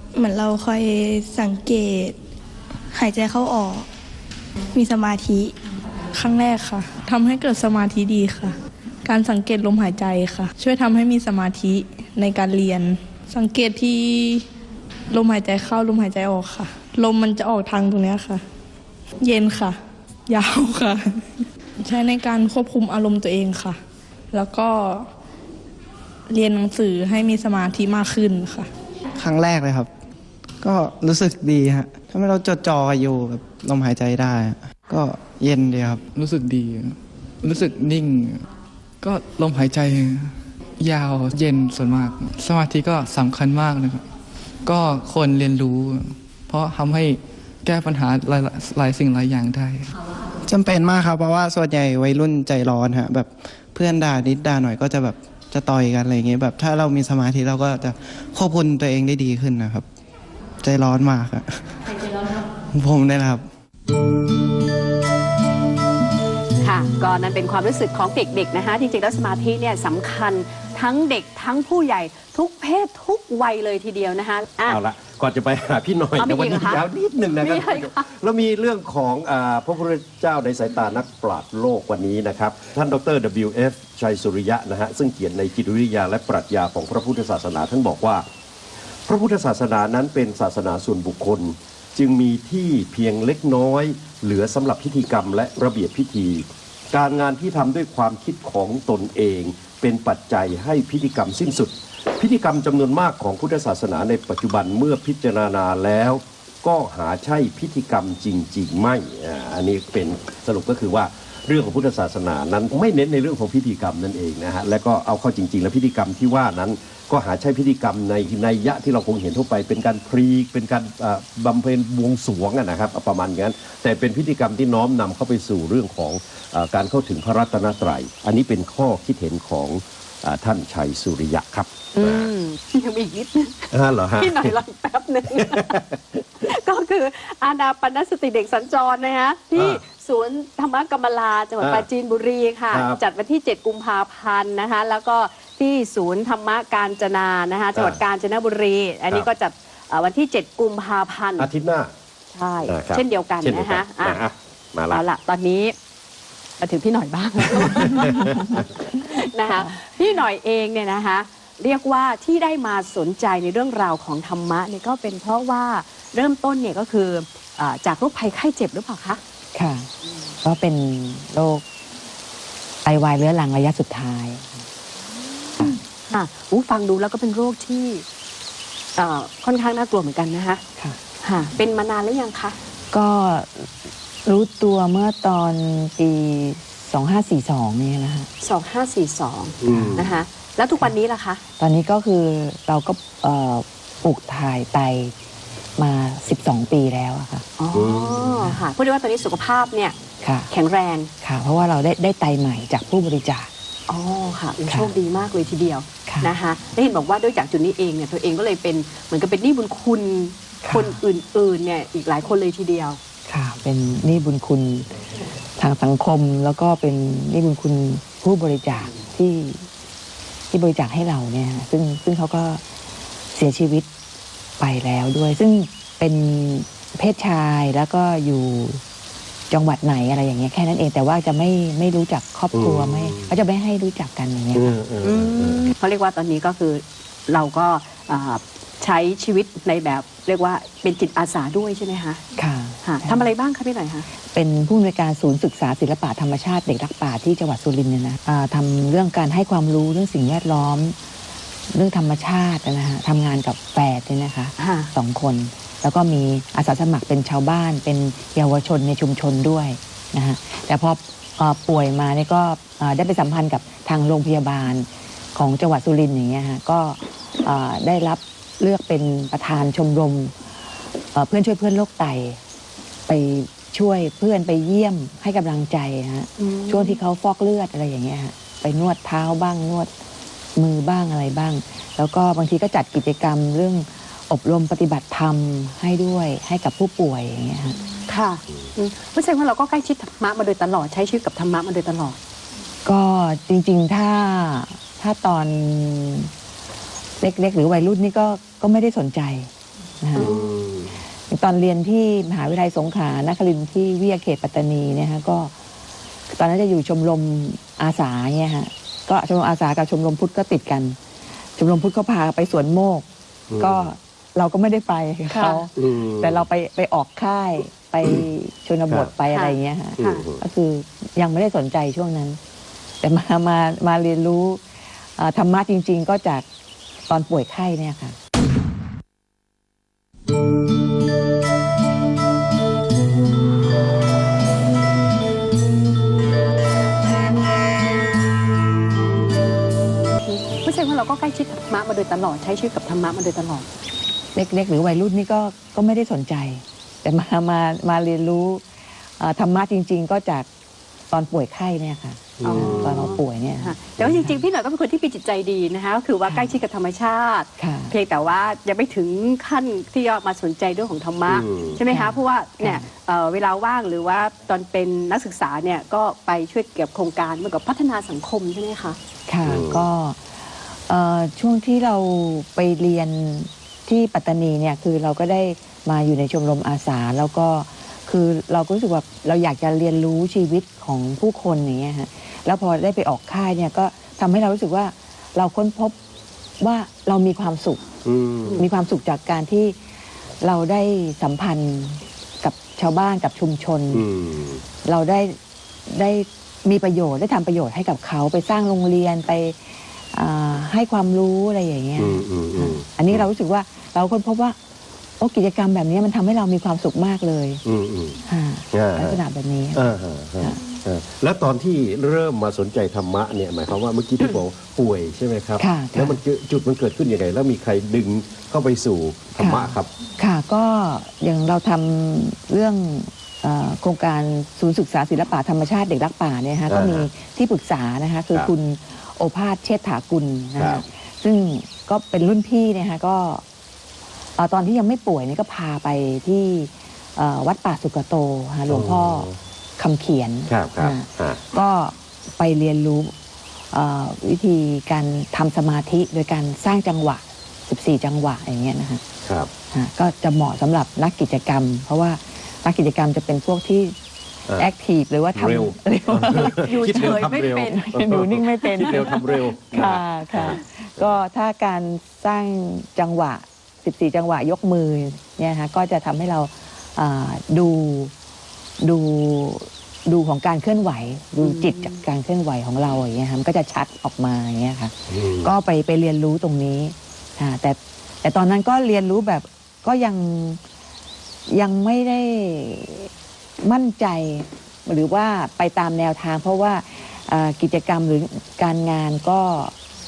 เหมือนเราคอยสังเกต หายใจเข้าออก มีสมาธิครั้งแรกค่ะทำให้เกิดสมาธิดีค่ะ การสังเกตลมหายใจค่ะ ช่วยทำให้มีสมาธิในการเรียน สังเกตที่ลมหายใจเข้าลมหายใจออกค่ะ ลมมันจะออกทางตรงนี้ค่ะ เย็นค่ะ ยาวค่ะ ใช้ในการควบคุมอารมณ์ตัวเองค่ะ แล้วก็เรียนหนังสือให้มีสมาธิมากขึ้นค่ะ ครั้งแรกเลยครับ ก็รู้สึกดีฮะทำให้เราจดจ่ออยู่กับลมหายใจได้ ก็เย็นดีครับ รู้สึกดี รู้สึกนิ่ง ก็ลมหายใจ ยาวเย็นส่วนมาก สมาธิก็สำคัญมากนะครับ ก็ควรเรียนรู้ เพราะทำให้ แก้ปัญหาหลายหลายสิ่งหลายอย่างได้จำเป็นมากครับเพราะว่าส่วนใหญ่วัยรุ่นใจร้อนฮะแบบเพื่อนด่านิดด่าหน่อยก็จะแบบจะต่อยกันอะไรอย่างเงี้ยแบบถ้าเรามีสมาธิเราก็จะควบคุมตัวเองได้ดีขึ้นนะครับ ใจร้อนมากอะผมนี่แหละครับ ค่ะก็นั่นเป็นความรู้สึกของเด็กๆนะคะจริงๆแล้วสมาธิเนี่ยสำคัญทั้งเด็กทั้งผู้ใหญ่ทุกเพศทุกวัยเลยทีเดียวนะคะอะเอาละ ก่อนจะไปหาพี่หน่อยเอามีแต่วันอีกเหรนี้อคะยาวนิดหนึ่งนะครับมีอะไรคะเรามีเรื่องของอาพระพุทธเจ้าในสายตานักปราชญ์โลกวันนี้นะครับ ท่านดร W.F. ชัยสุริยะนะฮะซึ่งเขียนในจิตวิทยาและปรัชญาของพระพุทธศาสนาท่านบอกว่า พระพุทธศาสนานั้นเป็นศาสนาส่วนบุคคล จึงมีที่เพียงเล็กน้อย เหลือสำหรับพิธีกรรมและระเบียบพิธี การงานที่ทำด้วยความคิดของตนเอง เป็นปัจจัยให้พิธีกรรมสิ้นสุด พิธีกรรมจำนวนมากของพุทธศาสนาในปัจจุบันเมื่อพิจารณาแล้ว ก็หาใช่พิธีกรรมจริง ๆ ไม่อ่าอันนี้เป็นสรุปก็คือว่าเรื่องของพุทธศาสนานั้นไม่เน้นในเรื่องของพิธีกรรมนั่นเองนะฮะและก็เอาเข้าจริง ๆ แล้วพิธีกรรมที่ว่านั้น ก็หาใช้พิธีกรรมในในยะที่เราคงเห็นทั่วไป เป็นการพรีเป็นการเอ่อบำเพ็ญบวงสรวงอะนะครับเอาประมาณอย่างนั้น แต่เป็นพิธีกรรมที่น้อมนำเข้าไปสู่เรื่องของเออการเข้าถึงพระรัตนตรัย อันนี้เป็นข้อคิดเห็นของ อาท่านชัยสุริยะครับ อืมยังมีอีกนิดนึง อ่าเหรอฮะ พี่หน่อยรออีกแป๊บหนึ่ง ก็คืออาณาปณสติเด็กสัญจรนะคะที่อ่าศูนย์ธรรมกำมลาจังหวัดอ่าปราจีนบุรีค่ะ ครับจัดวันที่ 7 กุมภาพันธ์นะคะ แล้วก็ที่ศูนย์ธรรมการจนานะคะจังหวัดอ่ากาญจนบุรี อันนี้ครับ ก็จัดเอ่อวันที่ 7 กุมภาพันธ์อาทิตย์หน้าใช่อ่าครับเช่นเดียวกันเช่นเดียนะวกัคะนอะนะอะมาละ เอาละตอนนี้มาถึงพี่หน่อยบ้าง นะคะพี่หน่อยเองเนี่ยนะคะเรียกว่าที่ได้มาสนใจในเรื่องราวของธรรมะเนี่ยก็เป็นเพราะว่าเริ่มต้นเนี่ยก็คืออาจากโรคภัยไข้เจ็บหรือเปล่าคะ ค่ะ ก็เป็นโรคไตวายเรื้อรังระยะสุดท้าย ค่ะอู้ฟังดูแล้วก็เป็นโรคที่เอ่อค่อนข้างน่ากลัวเหมือนกันนะคะค่ะ ค่ะ เป็นมานานแล้วยังคะ ก็รู้ตัวเมื่อตอนปี 2542เนี่ยนะคะสองห้าสี่สองอืมนะคะ แล้วทุกวันนี้ล่ะคะ ตอนนี้ก็คือเราก็เอ่อปลูกถ่ายไตมา 12 ปีแล้วอะค่ะอ๋อค่ะพูดได้ว่าตอนนี้สุขภาพเนี่ยค่ะแข็งแรง ค่ะ เพราะว่าเราได้ได้ไตใหม่จากผู้บริจาค อ๋อค่ะอุ๊ยค่ะ โชคดีมากเลยทีเดียวค่ะ นะคะได้เห็นบอกว่าด้วยจากจุดนี้เองเนี่ยตัวเองก็เลยเป็นเหมือนกับเป็นหนี้บุญคุณค่ะ คนอื่นๆเนี่ยอีกหลายคนเลยทีเดียว ค่ะ เป็นหนี้บุญคุณ ทางสังคมแล้วก็เป็นหนี้บุญคุณผู้บริจาคที่ที่บริจาคให้เราเนี่ยฮะซึ่งซึ่งเขาก็เสียชีวิตไปแล้วด้วย ซึ่งเป็นเพศชายแล้วก็อยู่จังหวัดไหนอะไรอย่างเงี้ยแค่นั้นเองแต่ว่าจะไม่ไม่รู้จักครอบครัวอืมไม่เขาจะไม่ให้รู้จักกันอย่างเงี้ยอืค่ะมอืมอืมเขาเรียกว่าตอนนี้ก็คือเราก็อ่า ใช้ชีวิตในแบบเรียกว่าเป็นจิตอาสาด้วยใช่ไหมคะค่ะค่ะใช่ทำอะไรบ้างคะพี่หน่อยคะเป็นผู้อำนวยการศูนย์ศึกษาศิลปะธรรมชาติเด็กรักป่าที่จังหวัดสุรินทร์เนี่ยนะอ่าทำเรื่องการให้ความรู้เรื่องสิ่งแวดล้อม เรื่องธรรมชาตินะฮะทำงานกับแฝดเนี่ยนะคะค่ะสองคน แล้วก็มีอาสาสมัครเป็นชาวบ้าน เป็นเยาวชนในชุมชนด้วยนะฮะแต่พอเอ่อป่วยมาเนี่ยก็เอ่อได้ไปสัมพันธ์กับทางโรงพยาบาลของจังหวัดสุรินทร์อย่างเงี้ยฮะก็เอ่อได้รับ เลือกเป็นประธานชมรมเอ่อเพื่อนช่วยเพื่อนโรคไต ไปช่วยเพื่อนไปเยี่ยมให้กำลังใจฮะอืมช่วงที่เขาฟอกเลือดอะไรอย่างเงี้ยฮะไปนวดเท้าบ้างนวดมือบ้างอะไรบ้าง แล้วก็บางทีก็จัดกิจกรรมเรื่องอบรมปฏิบัติธรรมให้ด้วยให้กับผู้ป่วยอย่างเงี้ยฮะค่ะอืมไม่ใช่ว่าเราก็ใกล้ชิดธรรมะมาโดยตลอดใช้ชีวิตกับธรรมะมาโดยตลอด ก็จริงๆถ้าถ้าตอนเล็กๆ หรือวัยรุ่นนี่ก็ ก็ไม่ได้สนใจนะฮะตอนเรียนที่มหาวิทยาลัยสงขลานครินทร์ที่วิทยาเขตปัตตานีเนี่ยฮะก็ตอนนั้นจะอยู่ชมรมอาสาเนี่ยฮะก็ชมรมอาสากับชมรมพุทธก็ติดกัน ชมรมพุทธเขาพาไปสวนโมก ก็เราก็ไม่ได้ไปกับเขาอืมแต่เราไปไปออกค่ายไปชนบทครับไปอะไรอย่างเงี้ยฮะอืมก็คือยังไม่ได้สนใจช่วงนั้น แต่มามามาเรียนรู้เอ่อธรรมะจริง ๆ ก็จากตอนป่วยไข้เนี่ยค่ะ ไม่ใช่ว่าเราก็ใกล้ชิดธรรมะมาโดยตลอดใช้ชีวิตกับธรรมะมาโดยตลอดเล็กๆหรือวัยรุ่นนี่ก็ก็ไม่ได้สนใจ แต่มามามาเรียนรู้เอ่อธรรมะจริง ๆ ก็จากตอนป่วยไข้เนี่ยค่ะ อ๋อ ตอนเราป่วยเนี่ยค่ะแต่ว่าจริงๆ พี่หน่อยก็เป็นคนที่มีจิตใจดีนะคะก็คือว่าใกล้ชิดกับธรรมชาติ ค่ะ เพียงแต่ว่ายังไม่ถึงขั้นที่จะมาสนใจเรื่องของธรรมะอืม ใช่ไหมคะค่ะเพราะว่าเนี่ยเอ่อเวลาว่างหรือว่าตอนเป็นนักศึกษาเนี่ยก็ไปช่วยเกี่ยวกับโครงการเหมือนกับพัฒนาสังคมใช่ไหมคะค่ะอืมก็เอ่อช่วงที่เราไปเรียนที่ปัตตานีเนี่ยคือเราก็ได้มาอยู่ในชมรมอาสา แล้วก็คือเราก็รู้สึกว่าเราอยากจะเรียนรู้ชีวิตของผู้คนอย่างเงี้ยฮะ แล้วพอได้ไปออกค่ายเนี่ยก็ทำให้เรารู้สึกว่าเราค้นพบว่าเรามีความสุขอืมมีความสุขจากการที่เราได้สัมพันธ์กับชาวบ้านกับชุมชนอืมเราได้ได้มีประโยชน์ได้ทำประโยชน์ให้กับเขาไปสร้างโรงเรียนไปอ่าให้ความรู้อะไรอย่างเงี้ยอืมอืมอืมอันนี้เรารู้สึกว่าเราค้นพบว่าโอ้กิจกรรมแบบนี้มันทำให้เรามีความสุขมากเลยอืมอืมค่ะอ่าลักษณะแบบนี้ อ่าฮะฮะค่ะอ่าแล้วตอนที่เริ่มมาสนใจธรรมะเนี่ยหมายความว่าเมื่อกี้ที่บอกป่วยใช่ไหมครับ ค่ะแล้วมันเกิดจุดมันเกิดขึ้นยังไง แล้วมีใครดึงเข้าไปสู่ธรรมะครับ ค่ะก็อย่างเราทำเรื่องเอ่อโครงการศูนย์ศึกษาศิลปะธรรมชาติเด็กรักป่าเนี่ยนะคะก็อ่าฮะมีที่ปรึกษานะคะคือครับคุณโอภาสเชษฐากุลนะครัคะบ ซึ่งก็เป็นรุ่นพี่เนี่ยค่ะก็เอ่อตอนที่ยังไม่ป่วยเนี่ยก็พาไปที่เอ่อวัดป่าสุกโตค่ะหลวงพ่อ คำเขียนครับครับอ่าอ่าก็ไปเรียนรู้เอ่อวิธีการทำสมาธิโดยการสร้างจังหวะ 14 จังหวะอย่างเงี้ยนะคะครับฮะก็จะเหมาะสำหรับนักกิจกรรม เพราะว่านักกิจกรรมจะเป็นพวกที่อ่าแอคทีฟหรือว่าทำเร็วเร็วอยู่คิดเฉเร็วยทำไม่เร็วเป็นอยู่นิ่งไม่เป็นคิดเร็วทำเร็วค่ะค่ะก็ถ้าการสร้างจังหวะ 14 จังหวะยกมือเนี่ยฮะก็จะทำให้เราอ่าดูดู ดูของการเคลื่อนไหว ดูจิตจากการเคลื่อนไหวของเราอย่างเงี้ยค่ะมันก็จะชัดออกมาอย่างเงี้ยค่ะ อืมก็ไปไปเรียนรู้ตรงนี้ค่ะแต่แต่ตอนนั้นก็เรียนรู้แบบก็ยังยังไม่ได้มั่นใจ หรือว่าไปตามแนวทาง เพราะว่าเอ่อกิจกรรมหรือการงานก็